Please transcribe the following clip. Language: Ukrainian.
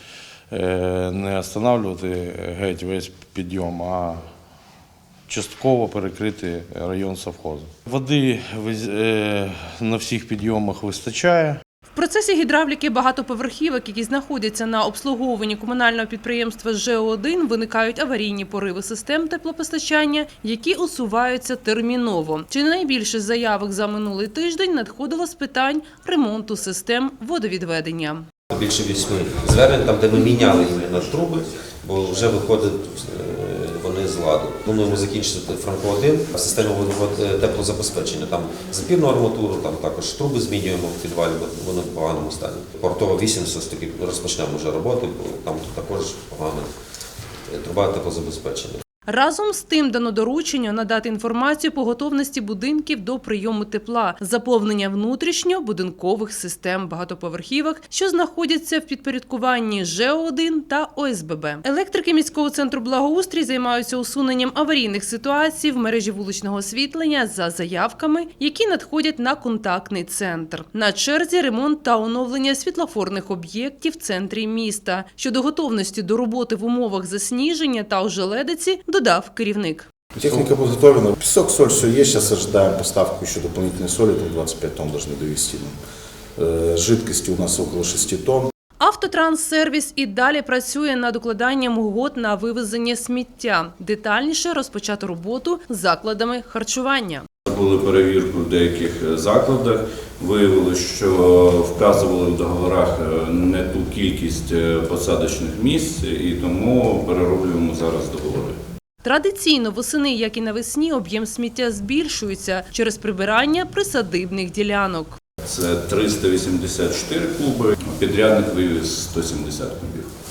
е, не останавливати геть весь підйом, а частково перекрити район совхозу. Води е, на всіх підйомах вистачає. В процесі гідравліки багатоповерхівок, які знаходяться на обслуговуванні комунального підприємства ЖО1, виникають аварійні пориви систем теплопостачання, які усуваються терміново. Чи не найбільше заявок за минулий тиждень надходило з питань ремонту систем водовідведення. Більше вісьми звернень, там, де ми міняли іменно труби, бо вже виходять е, з. Плануємо закінчити Франко 1 систему водовод- теплозабезпечення. Там запірну арматуру, там також труби змінюємо в підвалі, бо вони в поганому стані. Портова 8 все ж таки розпочнемо вже роботи, бо там також погана е, труба теплозабезпечення. Разом з тим дано доручення надати інформацію по готовності будинків до прийому тепла, заповнення внутрішньо-будинкових систем багатоповерхівок, що знаходяться в підпорядкуванні ЖО1 та ОСББ. Електрики міського центру благоустрій займаються усуненням аварійних ситуацій в мережі вуличного освітлення за заявками, які надходять на контактний центр. На черзі ремонт та оновлення світлофорних об'єктів в центрі міста. Щодо готовності до роботи в умовах засніження та ожеледиці, додав керівник. Техника подготовлена. Песок, соль, все есть. Сейчас ожидаем поставку еще дополнительной соли. Там 25 тонн должны довести нам. Э, Жидкости у нас около 6 тонн. Автотранссервіс і далі працює над укладанням угод на вивезення сміття. Детальніше розпочати роботу з закладами харчування. Були перевірку в деяких е, закладах. Виявилось, що вказували в договорах е, не ту кількість е, посадочних місць, і тому перероблюємо зараз договори. Традиційно восени, як і навесні, об'єм сміття збільшується через прибирання присадибних ділянок. Це 384 куби, підрядник вивіз 170 кубів.